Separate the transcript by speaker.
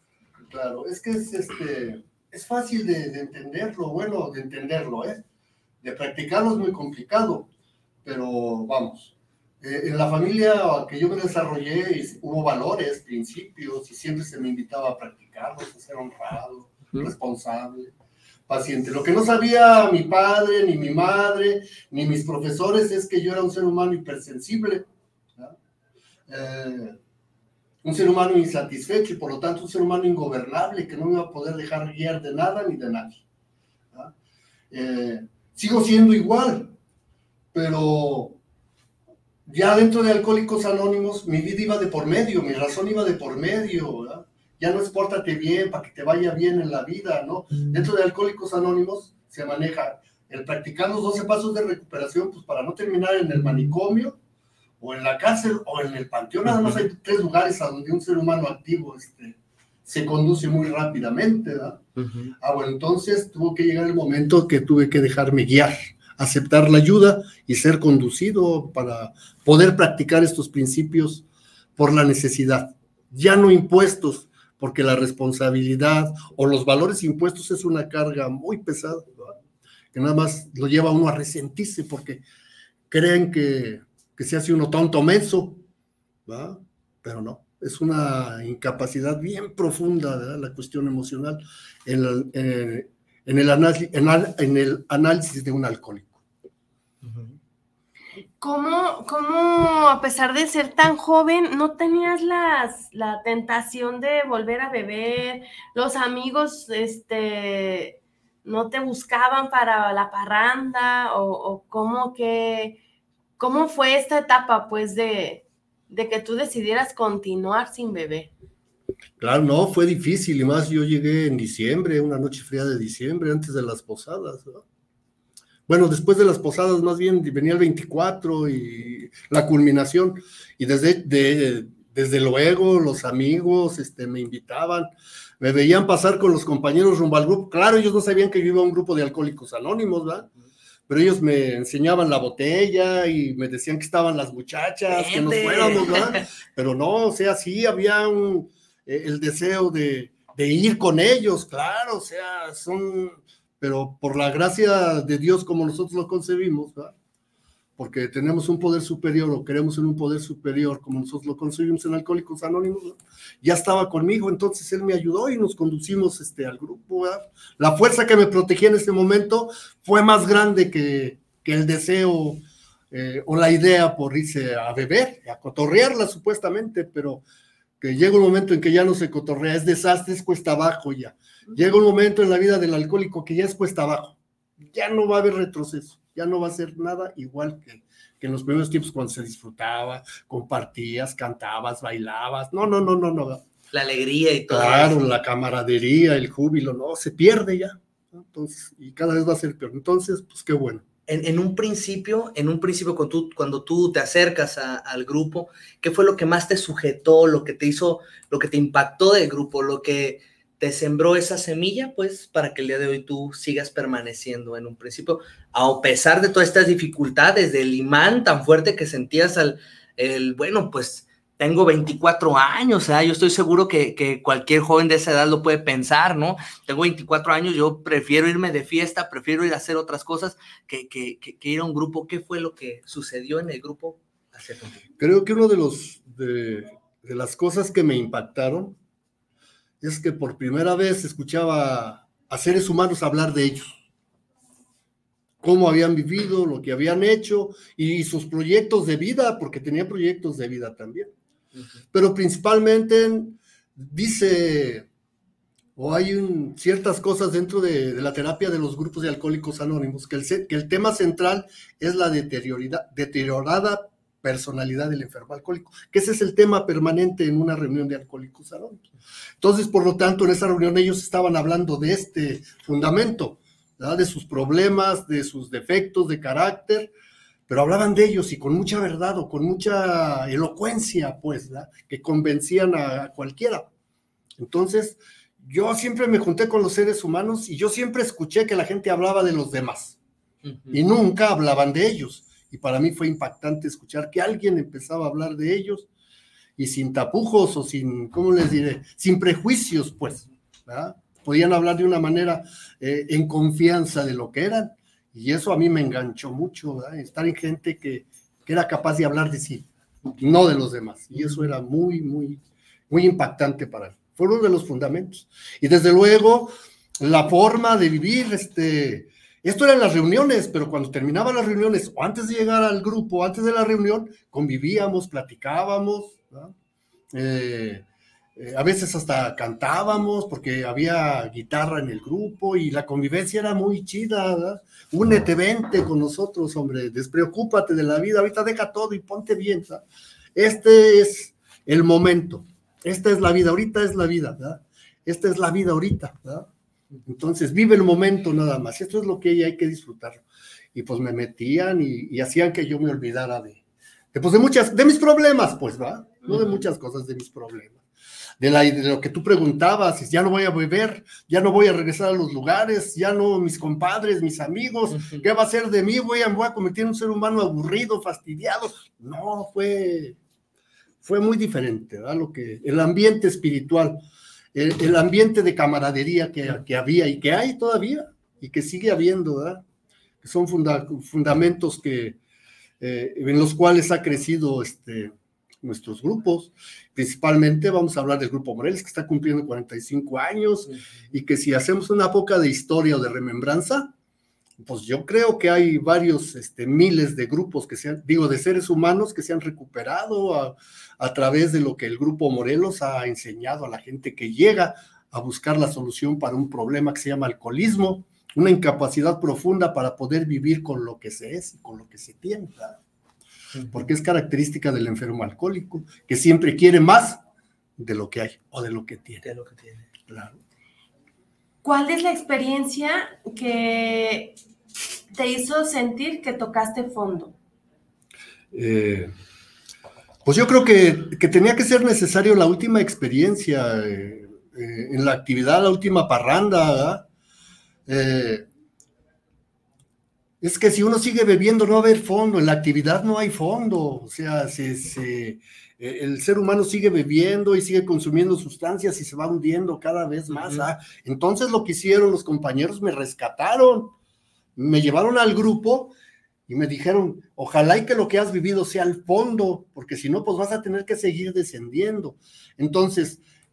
Speaker 1: Claro, es que es este es fácil de, entenderlo, bueno, de entenderlo, ¿eh? De practicarlo es muy complicado, pero vamos. Eh, en la familia que yo me desarrollé hubo valores, principios, y siempre se me invitaba a practicarlos, a ser honrado, responsable, paciente. Lo que no sabía mi padre, ni mi madre, ni mis profesores es que yo era un ser humano hipersensible. Eh, un ser humano insatisfecho y por lo tanto un ser humano ingobernable que no me va a poder dejar guiar de nada ni de nadie. Eh, sigo siendo igual, pero ya dentro de Alcohólicos Anónimos, mi vida iba de por medio, mi razón iba de por medio, ¿verdad? Ya no es pórtate bien para que te vaya bien en la vida, ¿no? Mm. Dentro de Alcohólicos Anónimos se maneja el practicar los 12 pasos de recuperación, pues para no terminar en el manicomio, o en la cárcel, o en el panteón. Nada más hay tres lugares a donde un ser humano activo este, se conduce muy rápidamente, ¿verdad? Ah, bueno, entonces tuvo que llegar el momento que tuve que dejarme guiar aceptar la ayuda y ser conducido para poder practicar estos principios por la necesidad, ya no impuestos, porque la responsabilidad o los valores impuestos es una carga muy pesada, que nada más lo lleva a uno a resentirse porque creen que, se hace uno tonto menso, pero no, es una incapacidad bien profunda la cuestión emocional en, el, en, el en el análisis de un alcohólico.
Speaker 2: ¿Cómo, ¿Cómo, a pesar de ser tan joven, no tenías las, la tentación de volver a beber? Los amigos, este, no te buscaban para la parranda o, cómo que, cómo fue esta etapa, pues, de, que tú decidieras continuar sin beber.
Speaker 1: Claro, no, fue difícil y más yo llegué en diciembre, una noche fría de diciembre, antes de las posadas. ¿no? bueno, después de las posadas más bien venía el 24 y la culminación, y desde, desde luego los amigos este, me invitaban, me veían pasar con los compañeros rumbo al grupo, claro, ellos no sabían que yo iba un grupo de alcohólicos anónimos, ¿verdad? Pero ellos me enseñaban la botella y me decían que estaban las muchachas, que nos fuéramos, ¿verdad? Pero no, o sea, sí había un, eh, el deseo de, de ir con ellos, claro, o sea, son pero por la gracia de Dios como nosotros lo concebimos, porque tenemos un poder superior o queremos en un poder superior como nosotros lo concebimos en Alcohólicos Anónimos, ya estaba conmigo, entonces él me ayudó y nos conducimos este, al grupo. La fuerza que me protegía en ese momento fue más grande que, que el deseo eh, o la idea por irse a beber, a cotorrearla supuestamente, pero que llega un momento en que ya no se cotorrea, es desastre, es cuesta abajo ya. Llega un momento en la vida del alcohólico que ya es cuesta abajo, ya no va a haber retroceso, ya no va a ser nada igual que, en los primeros tiempos cuando se disfrutaba, compartías, cantabas, bailabas, no, no, no, no, no.
Speaker 3: La alegría y todo.
Speaker 1: Claro, la camaradería, el júbilo, no, se pierde ya. Entonces, y cada vez va a ser peor. Entonces, pues qué bueno.
Speaker 3: En, un principio, en un principio cuando tú, cuando tú te acercas al grupo, ¿qué fue lo que más te sujetó, lo que te hizo, lo que te impactó del grupo, lo que te sembró esa semilla, pues, para que el día de hoy tú sigas permaneciendo en un principio, a pesar de todas estas dificultades, del imán tan fuerte que sentías al, el, bueno, pues, tengo 24 años, sea, yo estoy seguro que, cualquier joven de esa edad lo puede pensar, ¿no? Tengo 24 años, yo prefiero irme de fiesta, prefiero ir a hacer otras cosas que, que, ir a un grupo. ¿Qué fue lo que sucedió en el grupo?
Speaker 1: Creo que uno de los, de, de las cosas que me impactaron es que por primera vez escuchaba a seres humanos hablar de ellos, cómo habían vivido, lo que habían hecho y sus proyectos de vida, porque tenía proyectos de vida también. Pero principalmente dice, o hay ciertas cosas dentro de, la terapia de los grupos de alcohólicos anónimos, que el, que el tema central es la deteriorada personalidad del enfermo alcohólico, que ese es el tema permanente en una reunión de alcohólicos anónimos. Entonces, por lo tanto, en esa reunión ellos estaban hablando de este fundamento, de sus problemas, de sus defectos de carácter, pero hablaban de ellos y con mucha verdad o con mucha elocuencia, pues, que convencían a cualquiera. Entonces, yo siempre me junté con los seres humanos y yo siempre escuché que la gente hablaba de los demás y nunca hablaban de ellos y para mí fue impactante escuchar que alguien empezaba a hablar de ellos y sin tapujos o sin, ¿cómo les diré? Sin prejuicios, pues, ¿verdad? Podían hablar de una manera eh, en confianza de lo que eran y eso a mí me enganchó mucho, ¿verdad? Estar en gente que, que era capaz de hablar de sí, no de los demás. Y eso era muy, muy, muy impactante para mí. Fue uno de los fundamentos. Y desde luego, la forma de vivir, este, esto era en las reuniones, pero cuando terminaban las reuniones o antes de llegar al grupo, antes de la reunión, convivíamos, platicábamos. Eh, eh, a veces hasta cantábamos porque había guitarra en el grupo y la convivencia era muy chida, ¿verdad? Únete, vente con nosotros, hombre, despreocúpate de la vida, ahorita deja todo y ponte bien. Este es el momento, esta es la vida, ahorita es la vida. Esta es la vida ahorita. Entonces, vive el momento nada más, esto es lo que hay que disfrutar. Y pues me metían y, hacían que yo me olvidara de, de, pues de muchas, de mis problemas, pues, ¿verdad? No de muchas cosas, de mis problemas de, la, de lo que tú preguntabas, ya no voy a beber, ya no voy a regresar a los lugares, ya no mis compadres, mis amigos, ¿qué va a ser de mí? Voy a, voy a convertir en un ser humano aburrido, fastidiado. No, fue, fue muy diferente, ¿verdad? Lo que, el ambiente espiritual, el, ambiente de camaradería que, que, había y que hay todavía y que sigue habiendo, ¿verdad? Que son fundamentos que, eh, en los cuales ha crecido este, nuestros grupos. Principalmente vamos a hablar del Grupo Morelos, que está cumpliendo 45 años, y que si hacemos una poca de historia o de remembranza, pues yo creo que hay varios este, miles de grupos que se han, digo, de seres humanos que se han recuperado a, a través de lo que el Grupo Morelos ha enseñado a la gente que llega a buscar la solución para un problema que se llama alcoholismo, una incapacidad profunda para poder vivir con lo que se es y con lo que se tiene porque es característica del enfermo alcohólico, que siempre quiere más de lo que hay o de lo que tiene.
Speaker 3: De lo que tiene.
Speaker 1: Claro.
Speaker 2: ¿Cuál es la experiencia que te hizo sentir que tocaste fondo?
Speaker 1: Eh, pues yo creo que, tenía que ser necesario la última experiencia eh, eh, en la actividad, la última parranda, es que si uno sigue bebiendo no va a haber fondo, en la actividad no hay fondo, o sea, eh, el ser humano sigue bebiendo y sigue consumiendo sustancias y se va hundiendo cada vez más. ¿ah? Entonces lo que hicieron los compañeros me rescataron, me llevaron al grupo y me dijeron, ojalá y que lo que has vivido sea el fondo, porque si no, pues vas a tener que seguir descendiendo. Entonces,